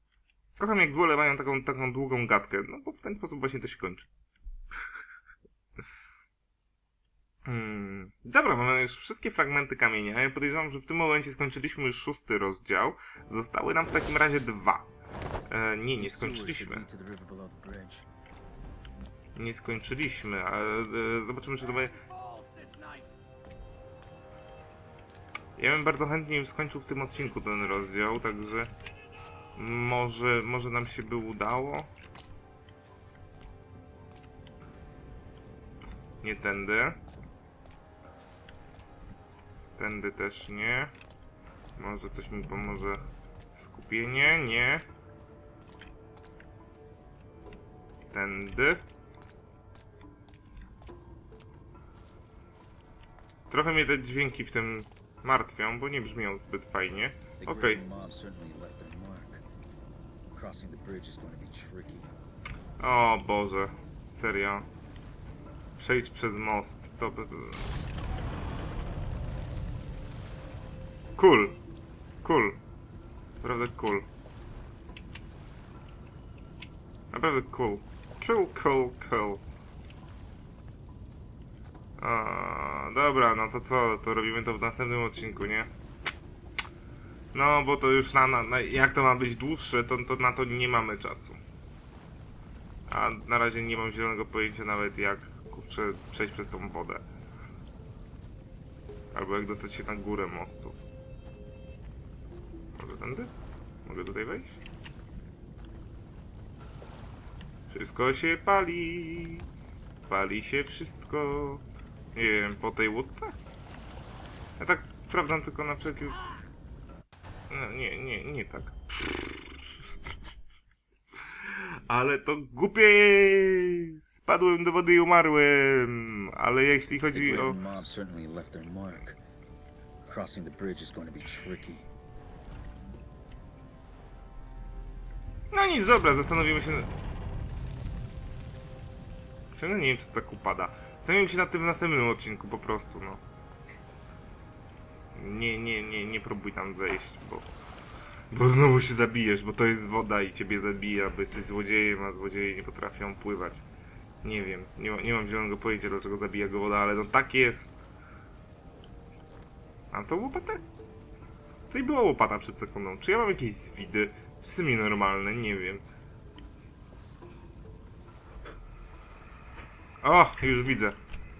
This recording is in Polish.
Kocham jak złole mają taką, taką długą gadkę, no bo w ten sposób właśnie to się kończy. Hmm. Dobra, mamy już wszystkie fragmenty kamienia. Ja podejrzewam, że w tym momencie skończyliśmy już szósty rozdział. Zostały nam w takim razie dwa. E, nie, nie skończyliśmy. Nie skończyliśmy, ale e, zobaczymy, czy to będzie. Ja bym bardzo chętnie skończył w tym odcinku ten rozdział, także może, może nam się by udało. Nie tędy. Tędy też nie. Może coś mi pomoże. Skupienie? Nie. Tędy. Trochę mnie te dźwięki w tym martwią, bo nie brzmią zbyt fajnie. Okej. Graven Crossing the bridge is going to be tricky. O Boże, serio. Przejdź przez most, to by... Cool. Cool. Naprawdę cool. Naprawdę cool. Cool, cool, cool. Dobra, no to co? To robimy to w następnym odcinku, nie? No, bo to już na, na, na jak to ma być dłuższe, to, to na to nie mamy czasu. A na razie nie mam zielonego pojęcia nawet jak kurczę przejść przez tą wodę. Albo jak dostać się na górę mostu. Może tędy? Mogę tutaj wejść? Wszystko się pali. Pali się wszystko. Nie wiem, po tej łódce? Ja tak sprawdzam tylko na wszelki... No, nie, nie, nie tak. Ale to głupie! Spadłem do wody i umarłem. Ale jeśli chodzi o... Graven mob certainly left their mark. Crossing the bridge is going to be tricky. No nic, dobra, zastanowimy się... Ciągle nie wiem, co tak upada. Zastanowimy się nad tym w następnym odcinku po prostu, no. Nie, nie, nie, nie próbuj tam zejść, bo... Bo znowu się zabijesz, bo to jest woda i ciebie zabija, bo jesteś złodziejem, a złodzieje nie potrafią pływać. Nie wiem, nie, nie mam zielonego pojęcia, dlaczego zabija go woda, ale no tak jest. A to łopatę? To i była łopata przed sekundą. Czy ja mam jakieś zwidy? Czy nienormalne? Nie wiem. O, już widzę.